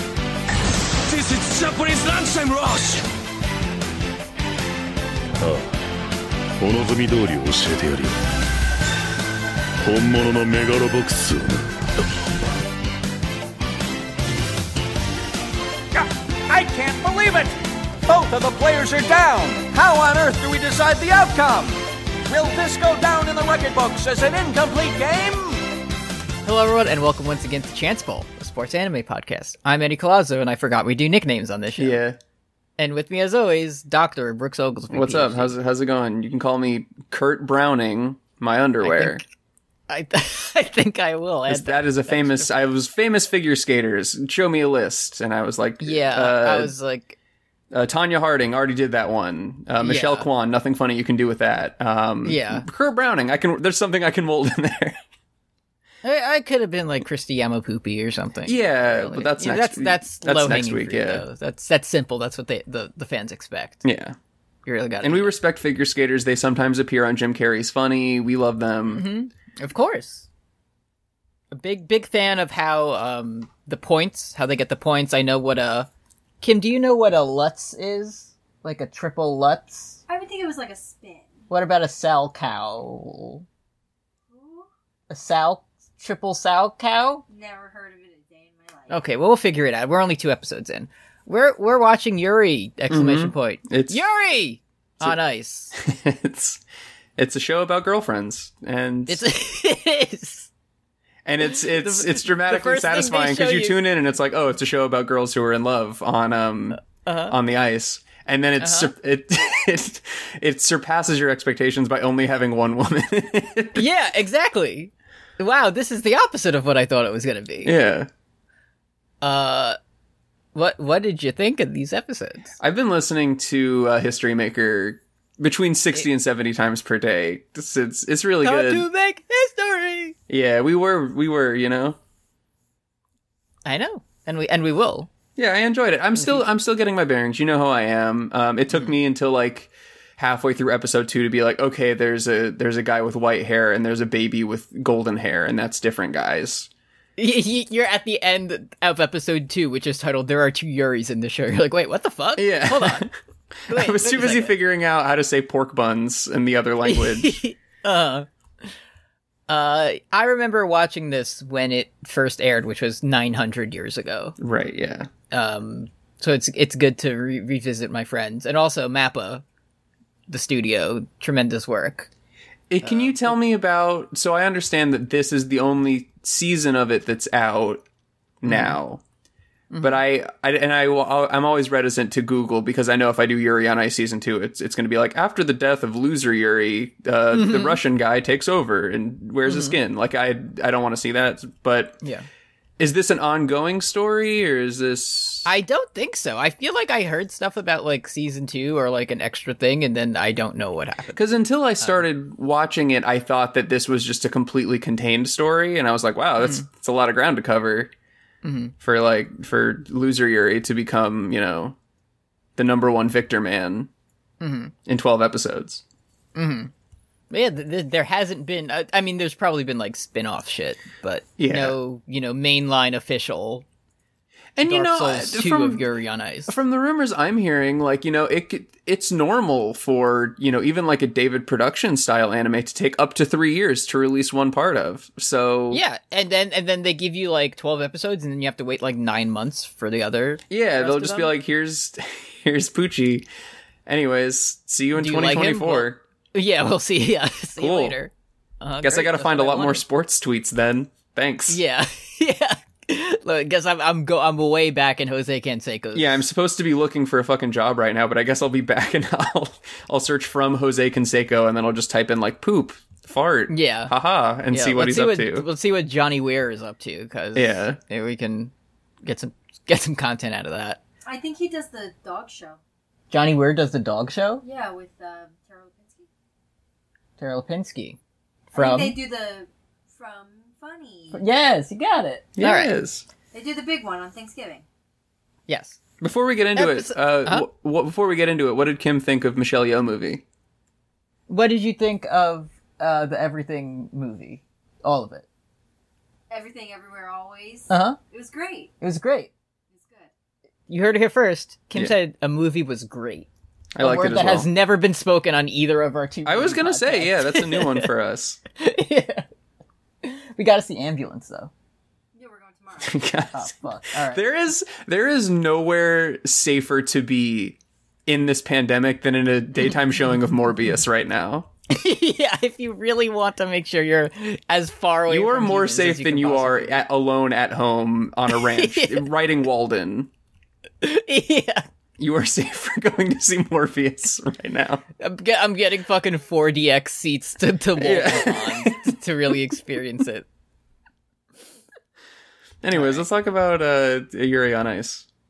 This is Japanese lunchtime rush! お望み通り教えてやるよ本物のメガロボックスをな I can't believe it! Both of the players are down! How on earth do we decide the outcome? Will this go down in the record books as an incomplete game? Hello, everyone, and welcome once again to Chance Bowl, the sports anime podcast. I'm Eddie Colazzo, and I forgot we do nicknames on this show. Yeah. And with me, as always, Doctor Brooks Oglesby. What's up? PhD. How's it, how's it going? You can call me Kurt Browning, my underwear. I, I think I will. Is- add that is a famous. I was famous figure skaters. Show me a list, and I was like, Yeah, uh, I was like, uh, Tanya Harding already did that one. Uh, Michelle Yeah. Kwan, nothing funny you can do with that. Um, Yeah. Kurt Browning. I can. There's something I can mold in there. I, I could have been like Christy Yamapoopy or something. yeah, really. but that's Yeah, next. that's week. that's, low next hanging week. fruit. yeah. though. That's that's simple. That's what they the, the fans expect. Yeah. You really got And we respect figure skaters. They sometimes appear on Jim Carrey's Funny. We love them. Of course. A big big fan of how um the points, how they get the points. I know what a Kim, do you know what a Lutz is? Like a triple Lutz? I would think it was like a spin. What about a Sal cow? A Sal triple Sal cow? Never heard of it a day in my life. Okay, well we'll figure it out. We're only two episodes in. We're we're watching Yuri exclamation point. Mm-hmm. It's- Yuri on ice. it's it's a show about girlfriends and It's it is. and it's it's the- it's dramatically the first thing they satisfying because show you, you- tune in and it's like oh it's a show about girls who are in love on um Uh-huh. on the ice and then it's sur- it, it it surpasses your expectations by only having one woman Yeah, exactly. Wow, this is the opposite of what I thought it was gonna be. yeah Uh, what what did you think of these episodes? I've been listening to uh, History Maker between sixty and seventy times per day it's it's, it's really How good to make history? yeah we were we were you know I know, and we and we will. Yeah, I enjoyed it. I'm still I'm still getting my bearings. You know how I am. Um, it Mm-hmm. took me until like halfway through episode two to be like, okay, there's a there's a guy with white hair and there's a baby with golden hair, and that's different guys. Y- y- You're at the end of episode two, which is titled "There Are Two Yuris in the Show." You're like, wait, what the fuck? Yeah. hold on. Wait, I was wait too a busy second. figuring out how to say pork buns in the other language. Uh, uh, I remember watching this when it first aired, which was 900 years ago. right? Yeah. Um, so it's it's good to re- revisit my friends and also Mappa, the studio, tremendous work. It, Eh, can you tell me about? So I understand that this is the only season of it that's out now. But I, I and I, will- I'll- I'm always reticent to Google because I know if I do Yuri on Ice season two, it's it's going to be like after the death of loser Yuri, uh, the Russian guy takes over and wears a skin. Like I, I don't want to see that. But Yeah. is this an ongoing story or is this? I don't think so. I feel like I heard stuff about like season two or like an extra thing, and then I don't know what happened. Because until Oh. I started watching it, I thought that this was just a completely contained story, and I was like, "Wow, that's Mm-hmm. that's a lot of ground to cover for like for loser Yuri to become, you know, the number one victor man Mm-hmm. in twelve episodes." But yeah, th- th- there hasn't been. uh, I, I mean, there's probably been like spin off shit, but Yeah. no, you know, mainline official And Dark you know, Souls I- two from of Yuri on Ice. from the rumors I'm hearing, like you know, it c- it's normal for you know even like a David production style anime to take up to three years to release one part of. So yeah, and then and then they give you like twelve episodes, and then you have to wait like nine months for the other. Yeah, rest they'll of just be them? like, "Here's, here's Poochie." Anyways, see you in Do you like him? 2024. Yeah, we'll see. Yeah, see you Cool. later. Uh, Guess I great, got to that's find a what I lot more wanted. sports tweets then. Thanks. Yeah, yeah. Look, guess I'm I'm go I'm way back in Jose Canseco's. Yeah, I'm supposed to be looking for a fucking job right now, but I guess I'll be back and I'll I'll search from Jose Canseco and then I'll just type in like poop, fart, Yeah. haha, and Yeah, see what let's he's up what, to. Let's see what Johnny Weir is up to, because Yeah. we can get some get some content out of that. I think he does the dog show. Johnny Weir does the dog show. Yeah, with um, Tara Lipinski. Tara Lipinski I from. think they do the from Funny. Yes, you got it. All right. Yes. They do the big one on Thanksgiving. Yes. Before we get into Episo- it, uh, Huh? wh- wh- before we get into it, what did Kim think of Michelle Yeoh movie? What did you think of uh, the Everything movie, all of it. Everything, everywhere, always. Uh huh. It was great. It was great. It was good. You heard it here first. Kim Yeah. said a movie was great. I liked word it as that well. has never been spoken on either of our two. I was gonna say, podcasts. yeah, that's a new one for us. we got to see ambulance though. Yeah, we're going tomorrow. Oh fuck! All right. There is there is nowhere safer to be in this pandemic than in a daytime showing of Morbius right now. yeah, if you really want to make sure you're as far away, You are from more humans as safe than can you are possibly- at, alone at home on a ranch writing Walden. yeah, You are safe for going to see Morbius right now. I'm, ge- I'm getting fucking 4DX seats to to, Walden on to really experience it. Anyways, let's talk about uh, Yuri on Ice.